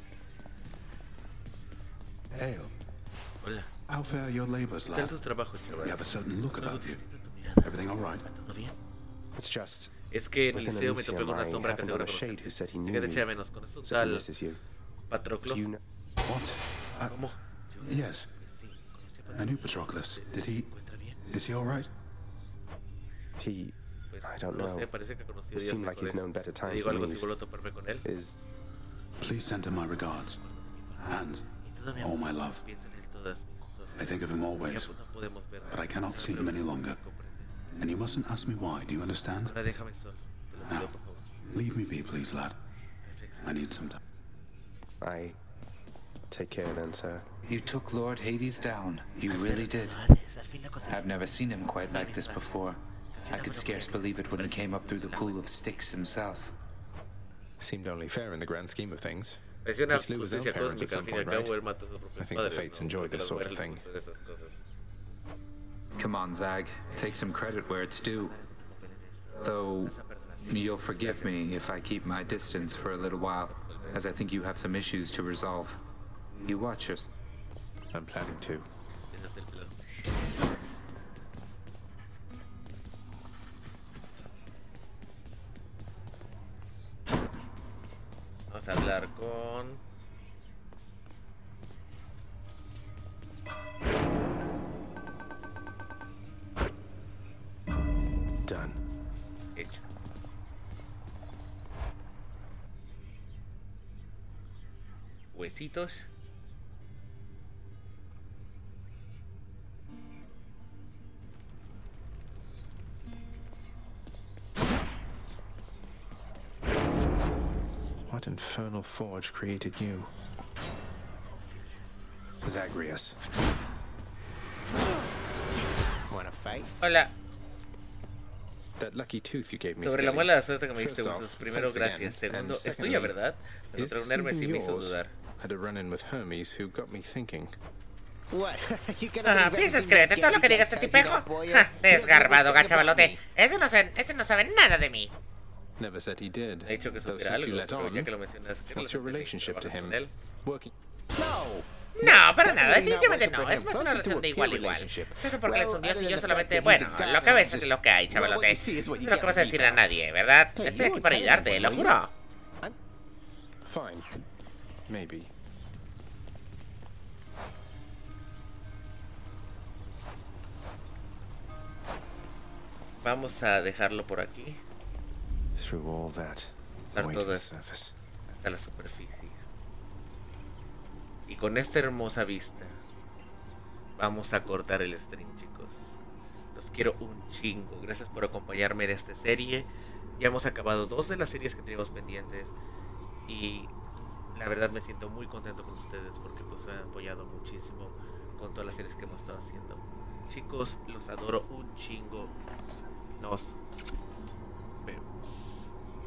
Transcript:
Se hacen buenas migas. Hail. Hola. How fare your labors, ¿Qué tal lad? tus trabajos, chaval? You have a certain look about you. Everything all right? ¿Todo bien? It's just. Es que en el within liceo me topé Elysium, con una I sombra que happened se on va a shade who said he Sé knew que te you. eché a menos con eso Said he tal misses you. Patroclo. Do you know? What? Uh, ¿Cómo? Yes. I knew Patroclus. Did he? Is he all right? He. Pues, I don't no know. sé, parece que ha conocido It días seemed like he's mejores. known better Te times digo than algo si these. vuelvo a toparme con él. Is Please send him my regards. And Todavía all my love. pienso en él todas mis cosas. I think of him always. Ya, pues, no podemos ver. But I cannot see him any longer. And you mustn't ask me why, do you understand? Ahora déjame solo. Te lo pido, por favor. Leave me be, please, lad. I need some time. I. Take care then, sir. You took Lord Hades down. You really did. I've never seen him quite like this before. I could scarce believe it when he came up through the pool of sticks himself. Seemed only fair in the grand scheme of things. Pareció una He slew his own justicia parents cósmica. at some Al fin y al point, cabo, right? él mató a sus propios I think the fates ¿no? enjoy this sort of thing. les gustan esas cosas. Come on, Zag. Take some credit where it's due. Though, you'll forgive me if I keep my distance for a little while, as I think you have some issues to resolve. You watch us. I'm planning to. Ese es el plan. Vamos a hablar con... Huesitos. What infernal forge created you? Zagreus. Wanna fight? Hola. That lucky tooth you gave me. Sobre la de suerte que me diste. Primero, gracias. Segundo, es tuya, ¿verdad? Me encontré un Hermes y me hizo dudar. Had a run-in with Hermes who got me thinking. What? you gonna Ah, ¿Piensas creerte that todo lo que diga este tipejo? Ja, desgarbado, me. Ese no, sabe, ese no sabe nada de mí. Never said he did. He dicho que Though supiera since you algo, pero on, ya que lo mencionas, ¿qué what's your relación tienes? relationship to ¿Trabajas him? con él? Working. No. No, para nada, definitivamente no. Es más una relación a de igual a igual. relationship. Eso porque él es un dios y yo solamente, bueno, lo que ves es lo que hay, chavalote. No lo que vas a decir a nadie, ¿verdad? Estoy aquí para ayudarte, lo juro. Fine. Maybe. Vamos a dejarlo por aquí, Through all that, Dar way todo esto. hasta la superficie. Y con esta hermosa vista, vamos a cortar el stream, chicos. Los quiero un chingo. Gracias por acompañarme en esta serie. Ya hemos acabado dos de las series que teníamos pendientes. Y la verdad me siento muy contento con ustedes porque pues me han apoyado muchísimo con todas las series que hemos estado haciendo. Chicos, los adoro un chingo. Nos vemos.